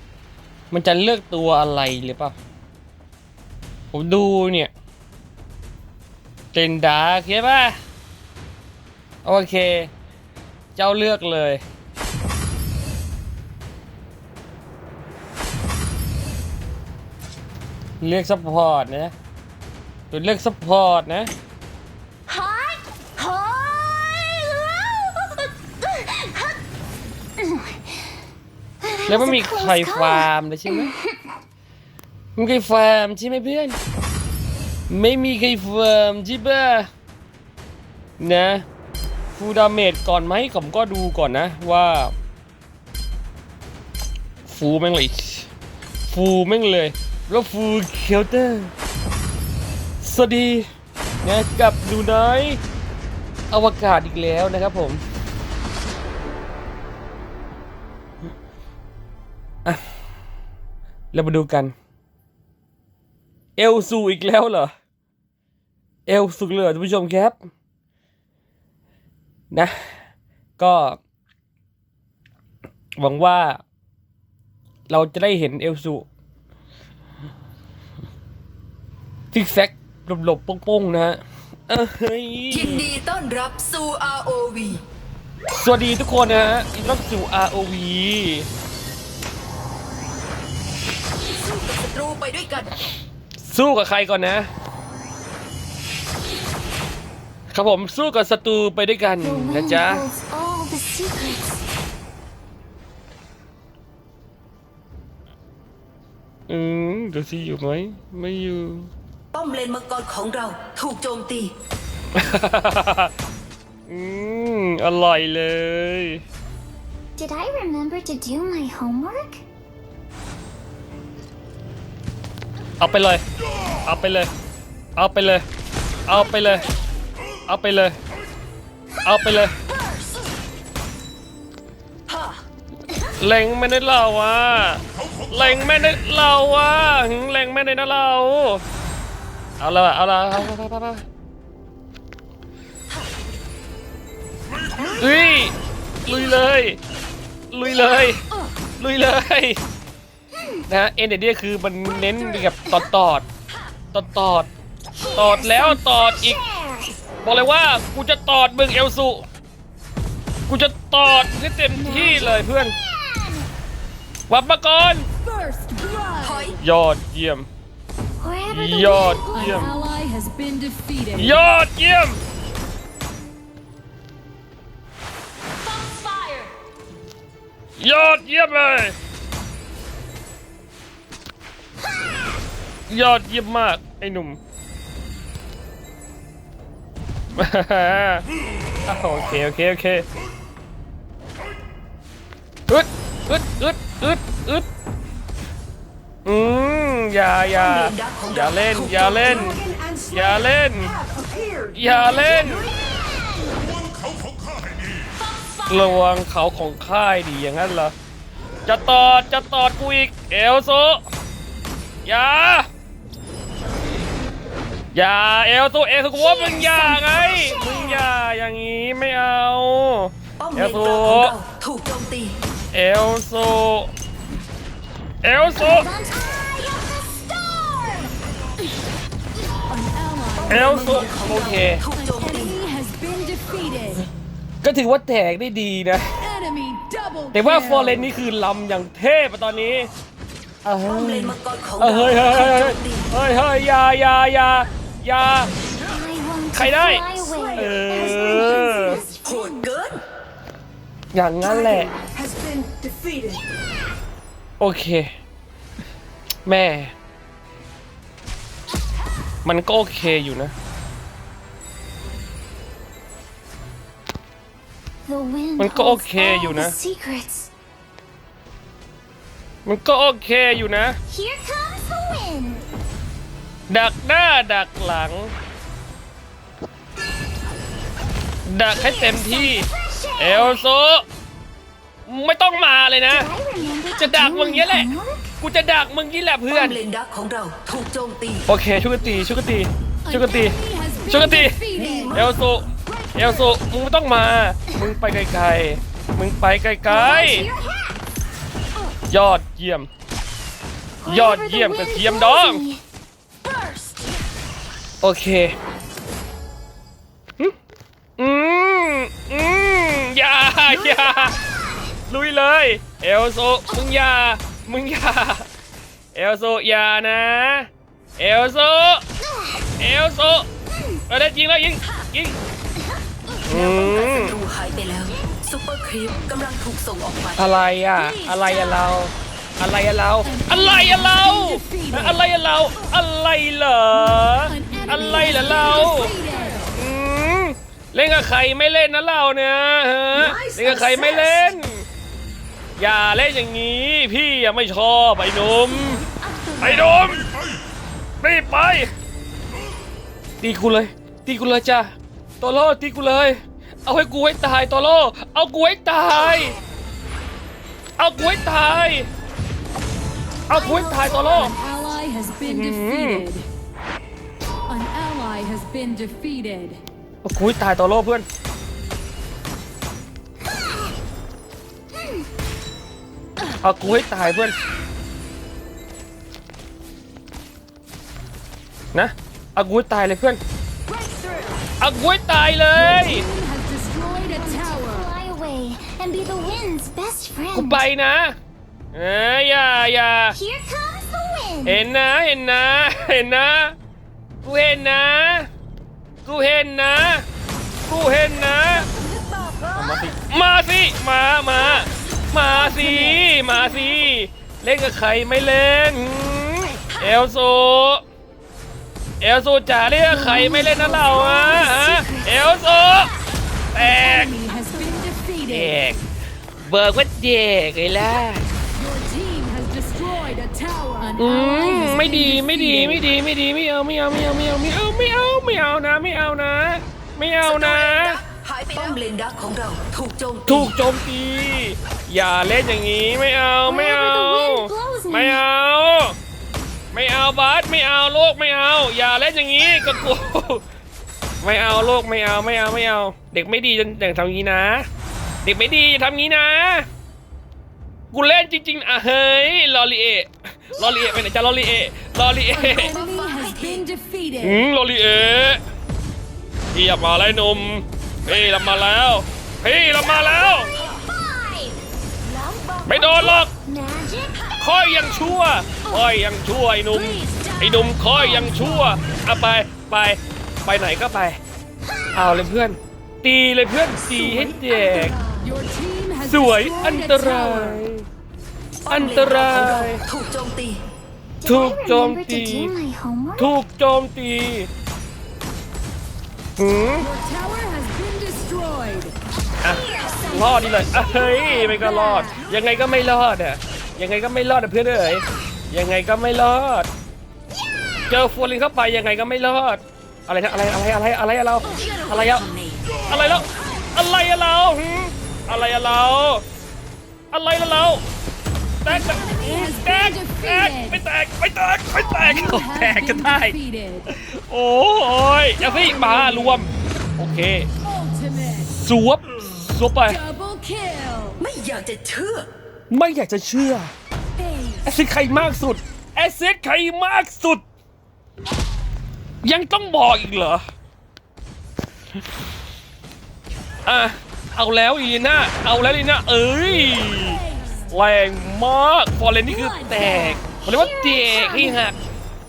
มันจะเลือกตัวอะไรหรือเปล่า ผมดูเนี่ยเจนดาร์กใช่ป่ะ โอเค เจ้าเลือกเลย เลือกซัพพอร์ตนะ ตัวเลือกซัพพอร์ตนะ แล้วไม่มีใครฟาร์มเลยใช่ไหมไม่มีใครฟาร์มใช่ไหมเพื่อน ไม่มีใครฟาร์มใช่ปะนะฟูดาเมจก่อนไหมผมก็ดูก่อนนะว่า ฟูแม่งเลยฟูแม่งเลย แล้วฟูเคลเตอร์สวัสดีนะกับดูน้อยอวกาศอีกแล้วนะครับผม เรามาดูกัน เอลซูอีกแล้วเหรอ เอลซูเลยเหรอท่านผู้ชมครับ นะ ก็ หวังว่า เราจะได้เห็นเอลซูซิกแซกหลบๆโป้งๆ นะฮะเอ้ยยินดีต้อนรับสู่ ROV สวัสดีทุกคนนะฮะยินดีต้อนรับสู่ ROV ศัตรูไปด้วยกัน สู้กับใครก่อนนะ ครับผมสู้กับศัตรูไปด้วยกัน The นะ wind จ๊ะ holds all the secrets. อืมดูสิอยู่ไหมไม่อยู่ ป้อมเลนมังกรของเราถูกโจมตี อืมอร่อยเลย Did I remember to do my homework? เอาไปเลย เอาไปเลย เอาไปเลย เอาไปเลย เอาไปเลย เอาไปเลย เล็งไม่ได้เราอะเล็งไม่ได้เราอะหึเล็งไม่ได้นะเราเอาละเอาละเอาละเอาละเอาละเฮ้ยลุยเลย ลุยเลย ลุยเลย นะฮะเอ็นเดียคือมันเน้นแบบตอดตอดตอดตอดตอดแล้วตอดอีก บอกเลยว่ากูจะตอดมึงเอลสุกูจะตอดให้เต็มที่เลยเพื่อนวับมาก่อนยอดเยี่ยม Wherever the Yod. wind Yeah. An ally has been defeated. ยอดเยี่ยมยอดเยี่ยมเลย ยอดเยี่ยมมาก ไอ้หนุ่ม โอเค โอเค โอเคอึดอึดอึดอึดอึดอืมอย่าอย่าอย่าเล่น อย่าเล่น อย่าเล่น อย่าเล่น ระวังเขาของค่ายดีอย่างนั้นเหรอ จะตอด จะตอดกูอีก เอลโซอย่า อย่าเอลโซเอลโซกูว่ามึงอย่าไง มึงอย่าอย่างนี้ไม่เอาป้อมเอเลลนโซกลางของเราถูกโจมตีเอลโซเอลโซ on eye of the storm! เอลโซโอเค ถูกโจมตี Enemy has been defeated. ก็ถือว่าแตกได้ดีนะ Enemy double แต่ว่า kill. ฟอร์เรนนี่คือลำอย่างเทพอะตอนนี้เออป้อมเลนมังกรของเออเราเฮ้ยเฮ้ยถูเฮ้กยโจเฮ้ยมตีเฮ้ยเฮ้ยอย่าอย่าอย่าอ ยา ใครได้ เออ อย่างนั้นแหละ โอเค แม่ มันก็โอเคอยู่นะ มันก็โอเคอยู่นะ มันก็โอเคอยู่นะ ดักหน้าดักหลัง ดักให้เต็มที่ เอลโซ ไม่ต้องมาเลยนะ I remember to จะดัก do มึง my เงี้ยแหละ homework? กูจะดักมึงนี่แหละเพื่อป้อนมเลนดักของเราถูกโจมตีโอเคช่วยกันตีช่วยกันตี An ช่วยกันตี enemy has been ช่วยกันตี defeated. เอลโซ เอลโซ มึงไม่ต้องมา มึงไปไกลๆ มึงไปไกล Hold on to your hat. ยอดเยี่ยม ยอด Wherever the เยี่ยมก wind ระเทียม blows ดอง me. Burst. โอเคหึอืมอืมอย่าอย่าลุยเลย เอลโซ มึงอย่า มึงอย่า เอลโซอย่านะ เอลโซ เอลโซเอาได้จริงแล้วยิงยิงอืมศัตรูหายไปแล้วซุปเปอร์ครีปกำลังถูกส่งออกไปอะไรอะ อะไรอะเรา อะไรอะเรา อะไรอะเรา อะไรอะเรา อะไรเหรอ An อะไร enemy เหรอ has เรา been defeated. อืมเล่นกับใครไม่เล่นนะเราเนี่ยฮะเล่นกับใครไม่เล่น อย่าเล่นอย่างนี้ พี่ยังไม่ชอบไอ้หนุ่มไอ้หนุ่มรีบไปตีกูเลย ตีกูเลยจ้ะโตโร่ตีกูเลย เอาให้กูให้ตายโตโร่เอากูให้ตาย เอากูให้ตาย เอากูให้ตายโตโร่ An ally has been defeated. An ally has been defeated. เอากูให้ตายโตโร่เพื่อน เอากูให้ตายเพื่อน นะเอากูให้ตายเลยเพื่อน เอากูให้ตายเลย Team has destroyed a tower. Fly away and be the wind's best กู friend. ไปนะเอ้ยอย่าอย่า Here comes the wind. เห็นนะ เห็นนะ เห็นนะ กูเห็นนะ กูเห็นนะ กูเห็นนะ มาสิ มามา มาสิ มาสิ เล่นกับใครไม่เล่นหืมเอลโซเอลโซจ๋าเล่นกับใครไม่เล่นนะเราอะฮะเอลโซแตก Enemy has been แต defeated. กเบิกว่าเด็กไอ้ล่ะ อื ally ม has ไม่ been ดีไม่ดี defeated. ไม่ดีไม่ดีไม่เอาไม่เอาไม่เอาไม่เอาไม่เอาไม่เอาไม่เอานะ ไม่เอานะ ไม่เอานะหายไปป้อมเลนดักของเราถูกโจมตีถูกโจมตีอย่าเล่นอย่างนี้ไม่เอาไม่เอาไม่เอาไม่เอาบัสไม่เอาโลกไม่เอา อย่าเล่นอย่างนี้กับกูไม่เอาโลกไม่เอาไม่เอาไม่เอา เด็กไม่ดีจนอย่างทำอย่างนี้นะ เด็กไม่ดีอย่าทำอย่างนี้นะ กูเล่นจริงๆอะเฮ้ยลอรีเอลอรีเอไปไหนจ้าลอรีเอลอรีเอ Enemy has been อื defeated. มลอรีเอพี่อย่ามาเลยหนุ่มพี่เรามาแล้วพี่เรามาแล้ว Five. Love ไม่โดนหรอก Magic. ค่อยยังชั่ว ค่อยยังชั่วไอ้หนุ่มไอ้หนุ่มค่อยยังชั่วเอาไปไปไปไหนก็ไป เอาเลยเพื่อน ตีเลยเพื่อนตีให้เด็ก Your team has สวย destroyed อัน a ตราย tower. อันตราย ถูกโจมตี Did ถูก I โจม remember ตี to do my homework? ถูกโจมตีหืม Your tower has been destroyed. อะรอดดีเลยอะเฮ้ยไม่ก็รอด ยังไงก็ไม่รอดอะยังไงก็ไม่รอดอะเพื่อนเอ๋ยยังไงก็ไม่รอด เจอฟัวลินเข้าไปยังไงก็ไม่รอด อะไรนะอะไรอะไรอะไรอะไรอะเรา อะไรอะอะไรแล้วอะไรอะเราหืมอะไรอะเราอะไรละเรา แตกแตกแตกแตกไม่แตกไม่แตกไม่แตกแตกกันได้โอ้ยอย่าสิมารวม โอเคสวบสวบไป ไม่อยากจะเชื่อ ไม่อยากจะเชื่อแอซิดใครมากสุดแอซิดใครมากสุด ยังต้องบอกอีกเหรออะเอาแล้วอีน่าเอาแล้วอีลีน่าเอ้ย แรงมากฟอร์เรนนี่คือแตกเขาเรียกว่าแตกที่หัก